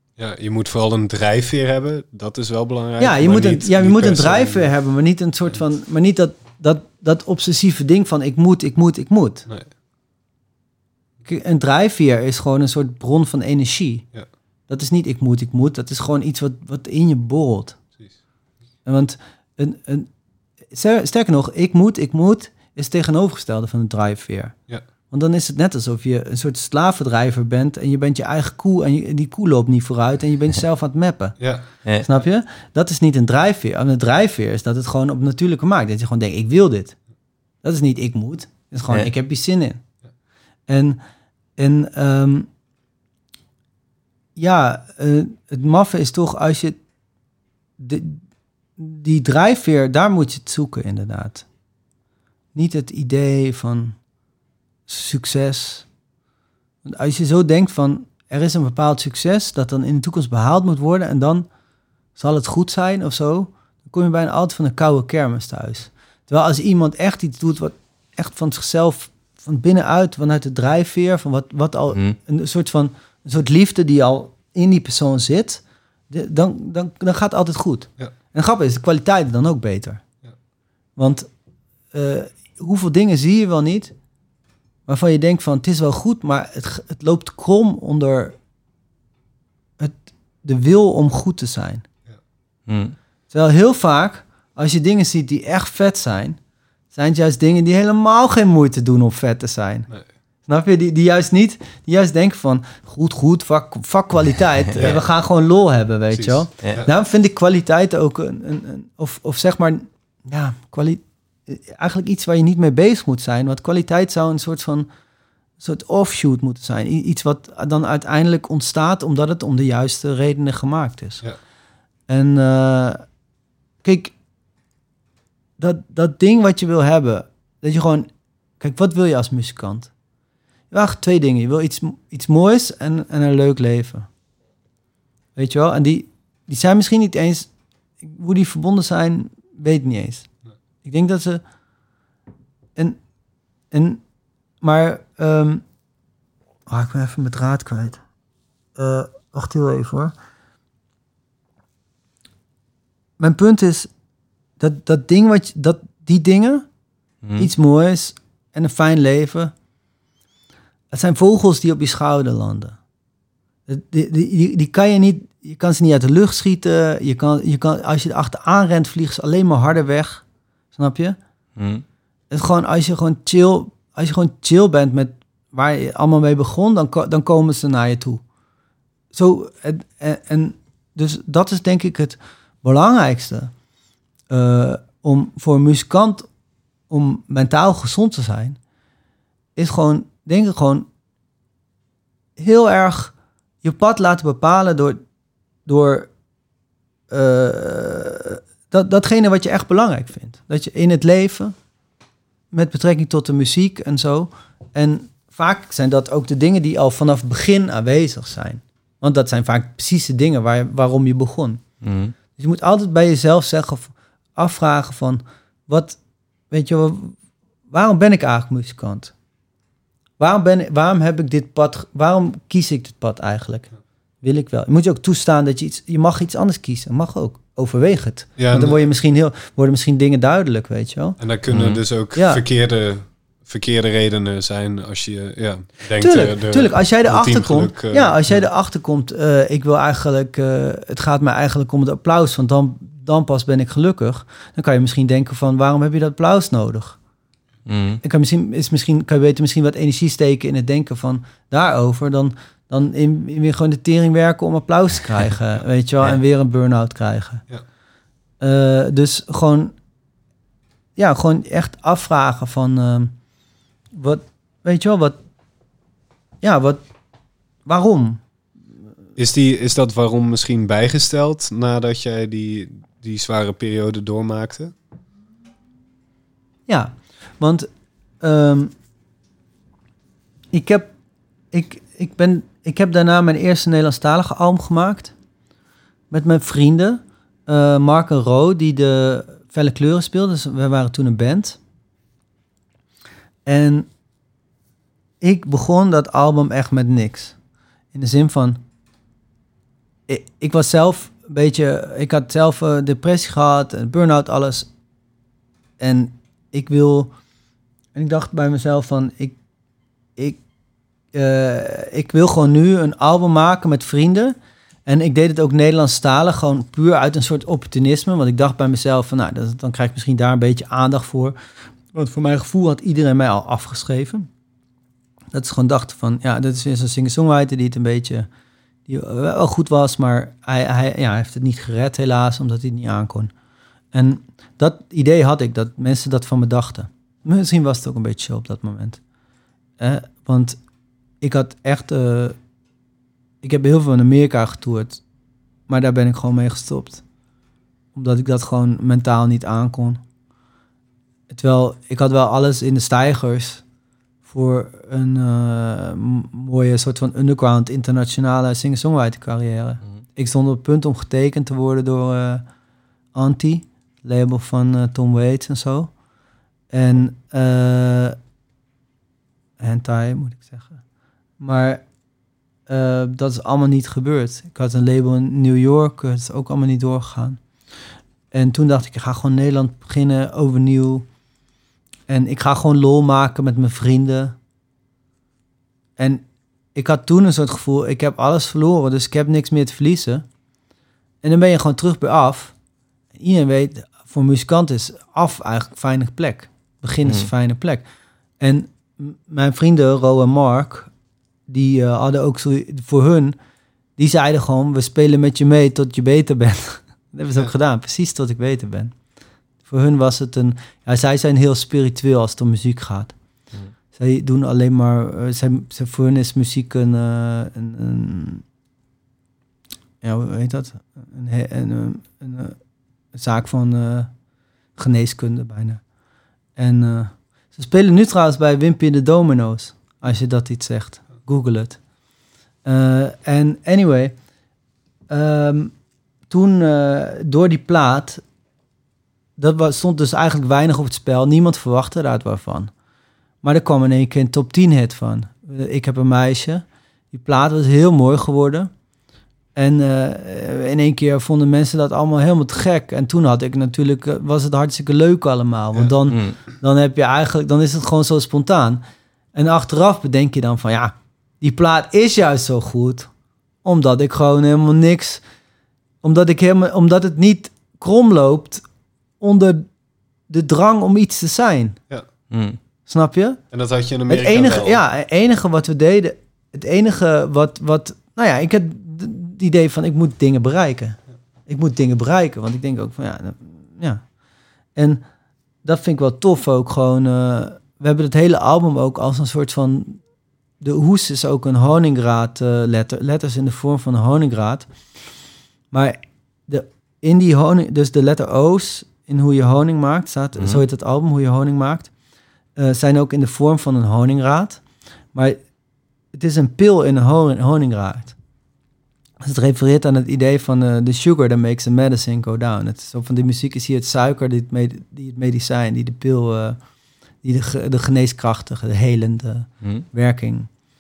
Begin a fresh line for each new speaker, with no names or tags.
Ja, je moet vooral een drijfveer hebben. Dat is wel belangrijk.
Ja, je moet een, ja, je moet een drijfveer hebben, maar niet een soort van, maar niet dat, dat, dat obsessieve ding van ik moet, ik moet, ik moet.
Nee.
Een drijfveer is gewoon een soort bron van energie.
Ja.
Dat is niet ik moet, ik moet. Dat is gewoon iets wat, wat in je borrelt.
Precies.
En Want een, een, sterker nog, ik moet, ik moet is het tegenovergestelde van een drijfveer.
Ja.
Want dan is het net alsof je een soort slavendrijver bent en je bent je eigen koe en je, die koe loopt niet vooruit en je bent zelf aan het mappen.
Ja,
Ja.
Snap je? Dat is niet een drijfveer. En een drijfveer is dat het gewoon op natuurlijke maakt. Dat je gewoon denkt, ik wil dit. Dat is niet ik moet. Dat is gewoon,
Ja.
ik heb hier zin in. En, en ehm, ja, eh, het maffe is toch als je... De, die drijfveer, daar moet je het zoeken inderdaad. Niet het idee van succes. Want als je zo denkt van, er is een bepaald succes dat dan in de toekomst behaald moet worden en dan zal het goed zijn of zo, dan kom je bijna altijd van een koude kermis thuis. Terwijl als iemand echt iets doet wat echt van zichzelf, van binnenuit, vanuit de drijfveer, van wat, wat al
Mhm.
een soort van een soort liefde die al in die persoon zit, dan, dan, dan gaat het altijd goed.
Ja.
En grappig is, de kwaliteit dan ook beter.
Ja.
Want eh, hoeveel dingen zie je wel niet, waarvan je denkt van het is wel goed, maar het, het loopt krom onder het, de wil om goed te zijn.
Mhm.
Terwijl heel vaak, als je dingen ziet die echt vet zijn, zijn het juist dingen die helemaal geen moeite doen om vet te zijn.
Nee.
Snap je? Die, die juist niet, die juist denken van, goed, goed, vak, vakkwaliteit. We gaan gewoon lol hebben, weet
Precies.
je wel.
Ja.
Daarom vind ik kwaliteit ook een, een, een of, of zeg maar, ja, eigenlijk iets waar je niet mee bezig moet zijn. Want kwaliteit zou een soort van, soort offshoot moeten zijn. I- Iets wat dan uiteindelijk ontstaat omdat het om de juiste redenen gemaakt is.
Ja.
En eh, kijk, dat, dat ding wat je wil hebben, dat je gewoon, kijk, wat wil je als muzikant? Eigenlijk twee dingen. Je wil iets, iets moois en, en een leuk leven. Weet je wel? En die, die zijn misschien niet eens, hoe die verbonden zijn, weet ik niet eens. Ik denk dat ze, en, en maar, ehm oh, ik ben even mijn draad kwijt. Eh, wacht heel even hoor. Mijn punt is dat dat ding wat je, dat die dingen,
Mhm.
iets moois en een fijn leven, het zijn vogels die op je schouder landen. Die, die, die, kan je niet, je kan ze niet uit de lucht schieten. Je kan, je kan, als je er achteraan rent, vliegen ze alleen maar harder weg. Snap je?
Hm.
Het is gewoon als je gewoon chill, als je gewoon chill bent met waar je allemaal mee begon, dan, dan komen ze naar je toe. Zo, en, en, en dus dat is denk ik het belangrijkste. eh, om voor een muzikant, om mentaal gezond te zijn, is gewoon, denk ik gewoon, heel erg je pad laten bepalen door, door eh, dat, datgene wat je echt belangrijk vindt. Dat je in het leven, met betrekking tot de muziek en zo. En vaak zijn dat ook de dingen die al vanaf het begin aanwezig zijn. Want dat zijn vaak precies de dingen waar, waarom je begon.
Hm.
Dus je moet altijd bij jezelf zeggen, of afvragen van, wat, weet je, waarom ben ik eigenlijk muzikant? Waarom, ben, ik- waarom heb ik dit pad, waarom kies ik dit pad eigenlijk? Wil ik wel. Je moet je ook toestaan dat je iets, je mag iets anders kiezen. Mag ook. Overweeg het.
Ja,
Want dan word je misschien heel, worden misschien dingen duidelijk, weet je wel.
en daar kunnen
Mhm.
dus ook
Ja.
verkeerde, verkeerde redenen zijn als je ja, denkt...
Tuurlijk,
eh, de-
tuurlijk. Als jij erachter komt,
eh,
ja, als jij
ja.
erachter komt, eh, ik wil eigenlijk, eh, het gaat me eigenlijk om het applaus, want dan, dan pas ben ik gelukkig. Dan kan je misschien denken van, waarom heb je dat applaus nodig?
Hm.
Ik kan misschien, is misschien, kan je beter misschien wat energie steken in het denken van daarover, dan, dan in, in weer gewoon de tering werken om applaus te krijgen, weet je wel,
Ja.
en weer een burn-out krijgen.
Ja.
Eh, dus gewoon, ja, gewoon echt afvragen van, ehm, wat, weet je wel, wat, ja, wat, waarom?
Is, die, is dat waarom misschien bijgesteld nadat jij die, die zware periode doormaakte?
Ja, want ehm, ik, heb, ik, ik, ben, ik heb daarna mijn eerste Nederlandstalige album gemaakt. Met mijn vrienden. eh, Mark en Ro, die de felle kleuren speelden. Dus we waren toen een band. En ik begon dat album echt met niks. In de zin van... Ik, was zelf een beetje... Ik had zelf eh, depressie gehad, burn-out, alles. En ik wil. En ik dacht bij mezelf van ik. Ik, eh, ik wil gewoon nu een album maken met vrienden. En ik deed het ook Nederlandstalig, gewoon puur uit een soort opportunisme. Want ik dacht bij mezelf van, nou, dan krijg ik misschien daar een beetje aandacht voor. Want voor mijn gevoel had iedereen mij al afgeschreven. Dat is gewoon dacht van, ja, dat is weer zo'n singer-songwriter die het een beetje, die wel goed was, maar hij, hij, ja, hij heeft het niet gered helaas, omdat hij het niet aankon. En dat idee had ik, dat mensen dat van me dachten. Misschien was het ook een beetje zo op dat moment. Eh, want ik had echt... eh, ik heb heel veel in Amerika getoerd. Maar daar ben ik gewoon mee gestopt. Omdat ik dat gewoon mentaal niet aankon. Terwijl ik had wel alles in de stijgers... voor een eh, mooie soort van underground internationale singer-songwriter carrière. Ik stond op het punt om getekend te worden door eh Anti, label van eh, Tom Waits en zo. En eh hentai moet ik zeggen. Maar eh, dat is allemaal niet gebeurd. Ik had een label in New York, het is ook allemaal niet doorgegaan. En toen dacht ik, ik ga gewoon Nederland beginnen overnieuw. En ik ga gewoon lol maken met mijn vrienden. En ik had toen een soort gevoel, ik heb alles verloren, dus ik heb niks meer te verliezen. En dan ben je gewoon terug bij af. Iedereen weet, voor muzikanten is af eigenlijk fijne plek. Begin is een
Mm.
fijne plek. En mijn vrienden, Ro en Mark, die eh, hadden ook zo, voor hun, die zeiden gewoon, we spelen met je mee tot je beter bent. dat hebben ze ook gedaan, precies tot ik beter ben. Voor hun was het een, ja, zij zijn heel spiritueel als het om muziek gaat.
Mm.
Zij doen alleen maar, eh, zij, voor hun is muziek een, eh, een, een ja, hoe heet dat? Een, een, een zaak van eh, geneeskunde bijna. En eh, ze spelen nu trouwens bij Wimpy de Domino's, als je dat iets zegt. Google het. Eh, En anyway, ehm, toen door die plaat, dat was, stond dus eigenlijk weinig op het spel. Niemand verwachtte daar wat van. Maar er kwam in één keer een top 10 hit van. Ik heb een meisje. Die plaat was heel mooi geworden. En eh, in één keer vonden mensen dat allemaal helemaal te gek. En toen had ik natuurlijk, eh, was het hartstikke leuk allemaal. Want
Ja.
dan,
Hm.
dan heb je eigenlijk, dan is het gewoon zo spontaan. En achteraf bedenk je dan van ja, die plaat is juist zo goed. Omdat ik gewoon helemaal niks... Omdat, ik helemaal, omdat het niet krom loopt onder de drang om iets te zijn.
Mm.
Snap je?
En dat had je in
Het
Amerika
enige,
wel.
ja, het enige wat we deden... Het enige wat... wat nou ja, ik het idee van ik moet dingen bereiken. Ik moet dingen bereiken. Want ik denk ook van ja... ja. En dat vind ik wel tof ook gewoon... eh, we hebben het hele album ook als een soort van... De hoes is ook een honingraad eh, letter. Letters in de vorm van een honingraad. Maar de, in die honing... Dus de letter O's in hoe je honing maakt... Staat,
Mhm.
Zo heet het album, hoe je honing maakt. eh, zijn ook in de vorm van een honingraad. Maar het is een pil in een honing, honingraad. Dus het refereert aan het idee van eh, the sugar that makes the medicine go down. Het zo van die muziek is hier het suiker, die het, med- die het medicijn, die de pil, eh, die de, ge- de geneeskrachtige, de helende
Mm.
werking.